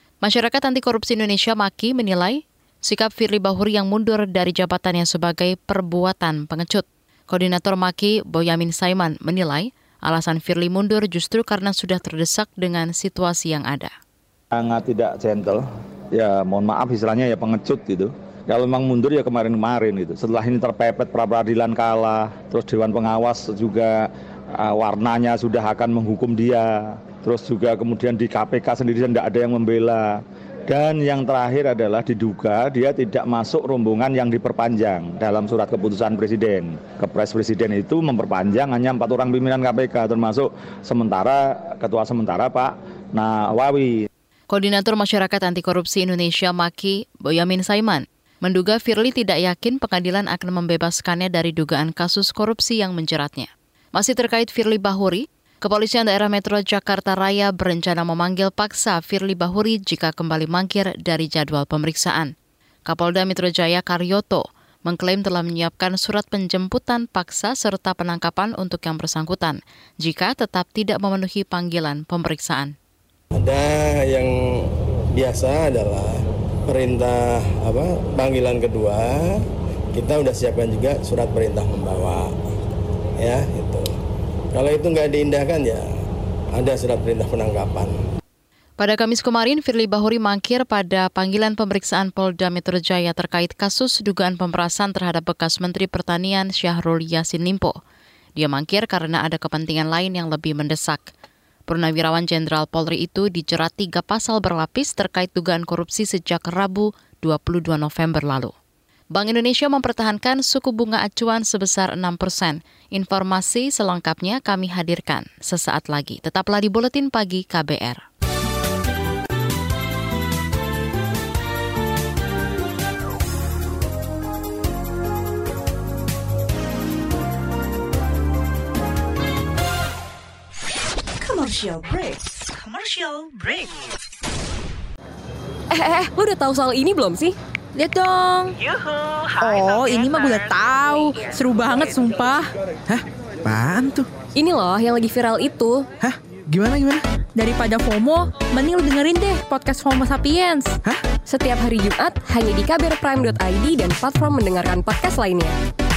Masyarakat Anti Korupsi Indonesia Maki menilai sikap Firly Bahuri yang mundur dari jabatannya sebagai perbuatan pengecut. Koordinator Maki Boyamin Saiman menilai alasan Firly mundur justru karena sudah terdesak dengan situasi yang ada. Sangat tidak gentle, ya mohon maaf istilahnya ya pengecut gitu. Kalau memang mundur ya kemarin-kemarin gitu. Setelah ini terpepet pra peradilan kalah, terus Dewan Pengawas juga uh, warnanya sudah akan menghukum dia. Terus juga kemudian di KPK sendiri tidak ada yang membela. Dan yang terakhir adalah diduga dia tidak masuk rombongan yang diperpanjang dalam surat keputusan Presiden. Kepres Presiden itu memperpanjang hanya empat orang pimpinan KPK termasuk sementara Ketua Sementara Pak Nawawi. Koordinator Masyarakat Anti Korupsi Indonesia Maki Boyamin Saiman menduga Firly tidak yakin pengadilan akan membebaskannya dari dugaan kasus korupsi yang menjeratnya. Masih terkait Firly Bahuri, Kepolisian Daerah Metro Jakarta Raya berencana memanggil paksa Firly Bahuri jika kembali mangkir dari jadwal pemeriksaan. Kapolda Metro Jaya Karyoto mengklaim telah menyiapkan surat penjemputan paksa serta penangkapan untuk yang bersangkutan jika tetap tidak memenuhi panggilan pemeriksaan. Ada yang biasa adalah perintah apa panggilan kedua kita udah siapkan juga surat perintah membawa ya kalau itu nggak diindahkan ya ada surat perintah penangkapan. Pada Kamis kemarin, Firly Bahuri mangkir pada panggilan pemeriksaan Polda Metro Jaya terkait kasus dugaan pemerasan terhadap bekas Menteri Pertanian Syahrul Yassin Limpo. Dia mangkir karena ada kepentingan lain yang lebih mendesak. Purnawirawan Jenderal Polri itu dijerat tiga pasal berlapis terkait dugaan korupsi sejak Rabu 22 November lalu. Bank Indonesia mempertahankan suku bunga acuan sebesar 6 persen. Informasi selengkapnya kami hadirkan sesaat lagi. Tetaplah di Buletin Pagi KBR. Commercial break. Commercial break. Eh, eh, eh, lu udah tahu soal ini belum sih? Lihat dong. Oh, ini mah gue udah tahu. Seru banget, sumpah. Hah? Apaan tuh? Ini loh yang lagi viral itu. Hah? Gimana gimana? Daripada FOMO, mending lu dengerin deh podcast FOMO Sapiens. Hah? Setiap hari Jumat hanya di kbrprime.id dan platform mendengarkan podcast lainnya.